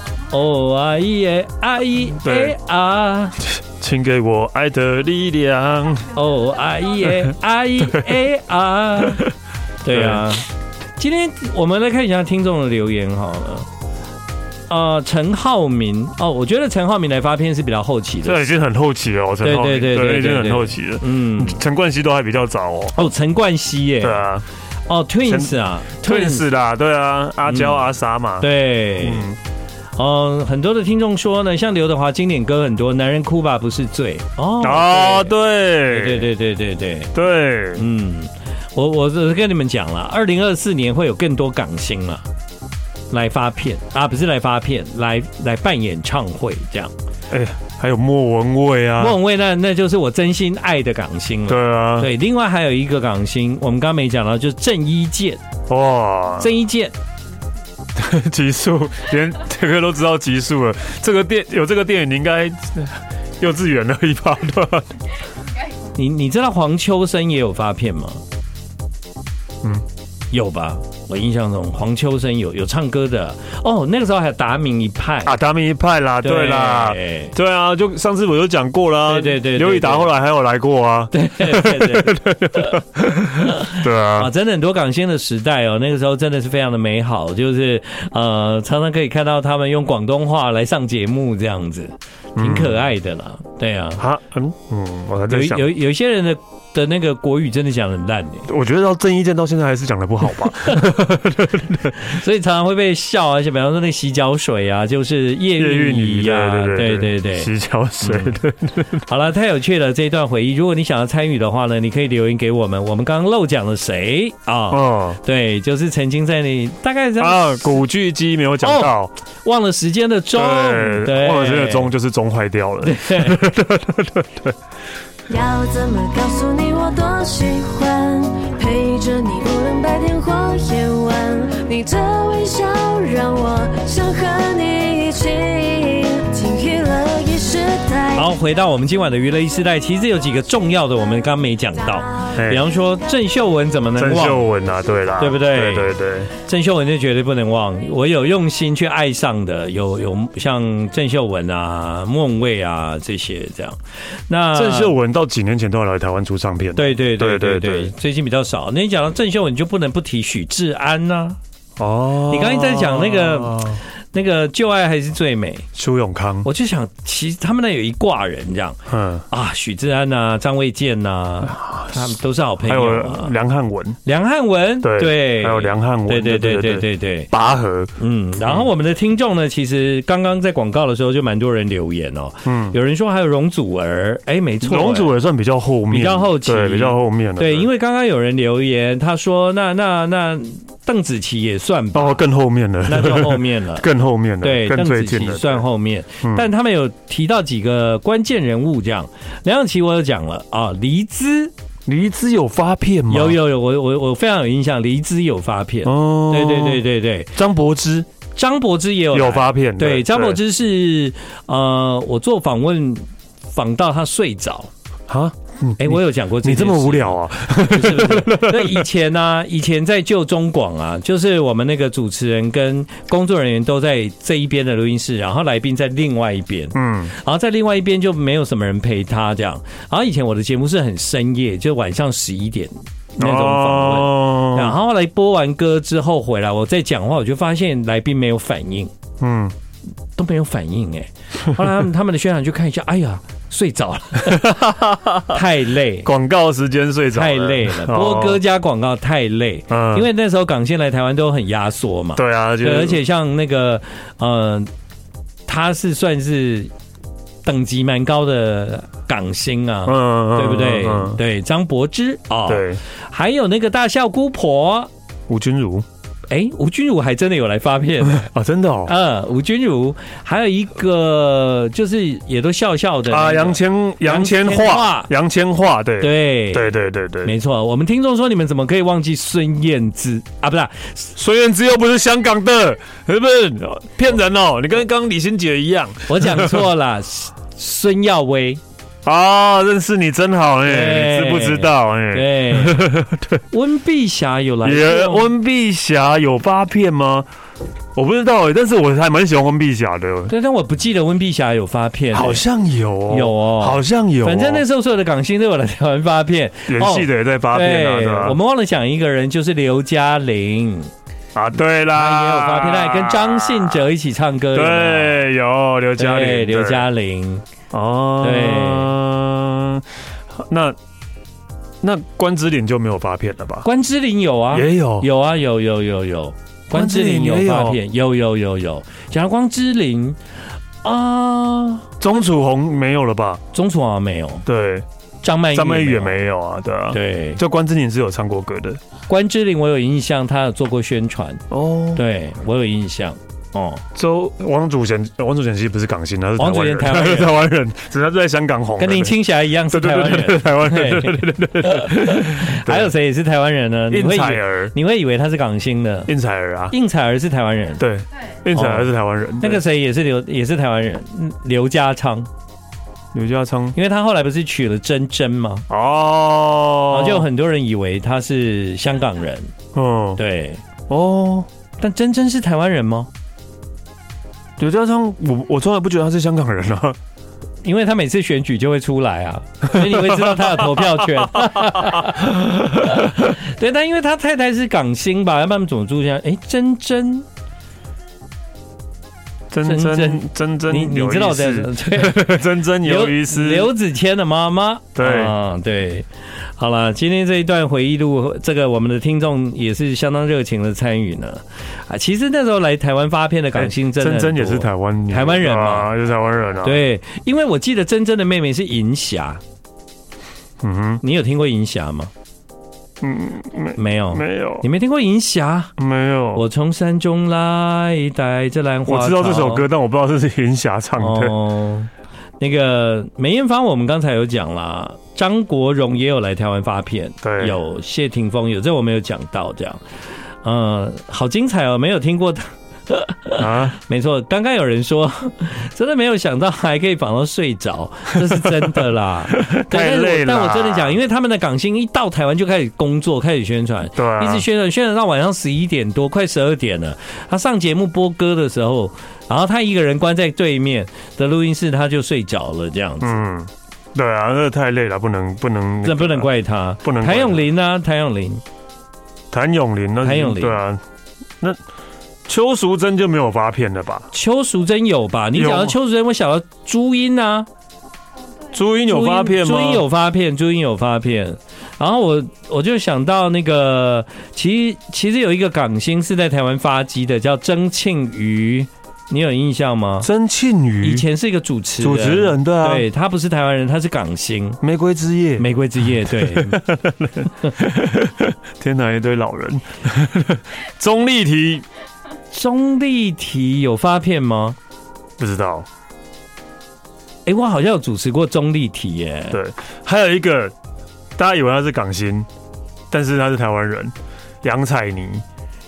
哦，阿姨耶，阿姨耶对啊，请给我爱的力量。 哦，阿姨耶，阿姨耶啊，对啊。今天我们来看一下听众的留言好了。呃，陈浩民哦，我觉得陈浩民来发片是比较后期这的。已经很后期了哦，陈浩对民，对对对已经对很对后期了。嗯，陈冠希都还比较早哦。哦，陈冠希耶对，啊哦，Twins 啊，Twins 啦，对啊，阿娇、嗯阿莎嘛。，对，嗯，嗯，很多的听众说呢，像刘德华经典歌很多，男人哭吧不是罪哦哦，对对对对对对对，对，嗯，我我是跟你们讲了，二零二四年会有更多港星了来发片啊，不是来发片，来来办演唱会这样。哎，还有莫文蔚啊，莫文蔚那那就是我真心爱的港星了。对啊，对，另外还有一个港星，我们刚刚没讲到，就是郑伊健。哇， 郑伊健，集数连这个都知道集数了，这个电有这个电影，你应该幼稚园了一把 吧？你你知道黄秋生也有发片吗？嗯，有吧？我印象中黄秋生有有唱歌的哦，那个时候还有达明一派。啊，达明一派啦，对啦。对啊，就上次我就讲过啦，对对对对刘以达对后来还有来过啊，对对对对对啊 啊，，真的很多港星的时代哦，那个时候真的是非常的美好，就是呃，常常可以看到他们用广东话来上节目，这样子嗯挺可爱的啦。对啊，啊，嗯嗯，我还有在一想，有一有一些人的的那个国语真的讲得很烂耶，我觉得到郑伊健到现在还是讲的不好 吧？所以常常会被笑啊，就比方说那洗脚水啊，就是叶叶蕴蕴仪仪啊，对对对。洗脚水对，好了，太有趣了这一段回忆。如果你想要参与的话呢，你可以留言给我们。我们刚刚漏讲了谁啊？哦对，就是曾经在你大概在啊，古巨基没有讲到，哦忘了时间的钟，对，忘了这个钟就是钟坏掉了，要怎么告诉你我多喜欢陪着你，无论白天或夜晚，你的微笑让我想和你一起，经历了一世代。好，后回到我们今晚的娱乐一时代，其实有几个重要的我们刚刚没讲到，哎比方说郑秀文怎么能郑秀忘？文啊，对啦，对不对对对对，郑秀文就绝对不能忘。我有用心去爱上的，有有像郑秀文啊、莫文蔚啊这些这样。那郑秀文到几年前都要来台湾出唱片，嗯对对对对对对对，对最近比较少。那你讲到郑秀文，你就不能不提许志安呐、哦你刚才在讲那个那个旧爱还是最美，苏永康，我就想，其实他们那有一挂人这样嗯，啊，许志安呐、张卫健呐、他们都是好朋啊还友有啊。梁汉文、梁汉文，对还有梁汉文对对对对对对对对，拔河，嗯。然后我们的听众呢，其实刚刚在广告的时候就蛮多人留言哦，嗯，有人说还有容祖儿，哎，没错，龙哎祖也算比较后面，比较后期对，比较后面的，对，因为刚刚有人留言，他说那那那邓紫棋也算 吧，哦更后面了，。那就后面了 更后面的，对，更邓最紫近棋的，算后面，嗯但他们有提到几个关键人物，这样梁咏琪我有讲了啊，黎姿黎姿有发片吗？有，有有，我我我非常有印象，黎姿有发片，哦，对对对，对对，张柏芝张柏芝也有有来发片，对，张柏芝是呃，我做访问访到他睡着，啊，嗯哎、你我有讲过这你这么件事无 聊啊？不是不是，那以前呢、啊以前在旧中广啊，就是我们那个主持人跟工作人员都在这一边的录音室，然后来宾在另外一边，嗯，然后在另外一边就没有什么人陪他这样。然后以前我的节目是很深夜，就晚上十一点那种访问。然哦，后后来播完歌之后回来，我在讲话，我就发现来宾没有反应，嗯，都没有反应 哎、后来他们他们的宣传就看一下，哎呀，睡着了， 太累，广告时间睡着，太累了，播歌，加广告太累。哦嗯因为那时候港线来台湾都很压缩嘛，对啊，就对，是而且像那个，呃，他是算是等级蛮高的港星啊，嗯对不对？嗯嗯对，张柏芝哦，，对，还有那个大笑姑婆，吴君如哎，吴君如还真的有来发片，啊，真的哦，嗯，吴君如，还有一个就是也都笑笑的那个啊，杨千杨千杨千嬅嬅，杨千嬅，对对。对对对对，没错，我们听众说你们怎么可以忘记孙燕姿啊？不是啊，孙燕姿又不是香港的，是不是骗人哦？你跟刚刚李心姐一样我讲错 了，孙耀威。啊！认识你真好哎，对你知不知道哎？对， 温碧霞有来也过，温碧霞有八片吗？我不知道哎，但是我还蛮喜欢温碧霞的，对，但我不记得温碧霞有发片、好像有哦有哦好像有哦，反正那时候所有的港星都有来台湾发片，演戏的也在八片啊，对对吧？我们忘了讲一个人，就是刘嘉玲，啊，对啦，她也有发片，她还跟张信哲一起唱歌，有没有。对，有刘嘉玲，对对哎刘嘉玲，哦，对，那那关之琳就没有发片了吧？关之琳有啊，也有，有啊，有有有有，关之琳有发片，有有有有。讲到关之琳啊，钟楚红没有了吧？钟楚华没有，对，张曼玉张曼玉也有。没有啊，对啊，对，就关之琳是有唱过歌的关之琳我有印象，她有做过宣传，哦。对我有印象。哦，周王祖贤，王祖贤其实不是港星，他是台王祖湾贤人，台湾人台湾人，只是他就在香港红的。跟林青霞一样是哦对台对湾对人。对对对，台湾人，对对对对 还有谁也是台湾人呢？你应会以采啊为儿，你会以为他是港星的，应采儿啊，应采儿是台湾人，对，哦应采儿是台湾人。那个谁也是刘也是台湾人，嗯刘家昌，刘家昌因为他后来不是娶了珍珍吗？然哦后，就有很多人以为他是香港人，嗯对，哦，但珍珍是台湾人吗？刘家昌，我我从来不觉得他是香港人 啊。因为他每次选举就会出来啊，所以你会知道他有投票 权。对，但因为他太太是港星吧，要不然怎么住下？哎，珍珍，真真真真真，你你知道我在对真真 刘鱿鱼丝，刘子谦的妈妈，对啊，对。好了，今天这一段回忆录，这个我们的听众也是相当热情的参与呢。啊，其实那时候来台湾发片的港星真的很真真哎也是多台湾台湾人嘛啊，就是台湾人啊。，对，因为我记得真真的妹妹是银霞，嗯哼，你有听过银霞吗？嗯，没没有，没有你没听过银霞？没有，哦我从山中来，带着兰花我草。知道这首歌，但我不知道这是云霞唱的。哦。那个梅艳芳，我们刚才有讲啦，张国荣也有来台湾发片，对有谢霆锋有，这我没有讲到，这样，呃，好精彩哦，没有听过他啊， 没错，刚刚有人说， 真的没有想到还可以绑到睡着，这是真的 啦。对太累了但我但我真的讲，因为他们的港星一到台湾就开始工作，开始宣传，对啊一直宣传，宣传到晚上十一点多，快十二点了。他上节目播歌的时候，然后他一个人关在对面的录音室，他就睡着了，这样子。嗯，对啊，那太累了，不能不能，这不能怪他，不能怪谭他咏麟啊，谭咏麟，谭咏麟，那谭咏麟对啊，那邱淑贞就没有发片了吧？邱淑贞有吧？你有讲到邱淑贞，我想到朱茵啊，朱茵有发片吗？朱茵有发片，朱茵有发片。然后我我就想到那个，其实其实有一个港星是在台湾发迹的，叫曾庆瑜，你有印象吗？曾庆以瑜，前是一个主持人主持人对啊，对他不是台湾人，他是港星。玫瑰之夜，玫瑰之夜，对， 天哪，一堆老人。 钟丽缇钟丽缇有发片吗？不知道，哎、我好像有主持过钟丽缇耶，对，还有一个大家以为他是港星，但是他是台湾人，杨采妮。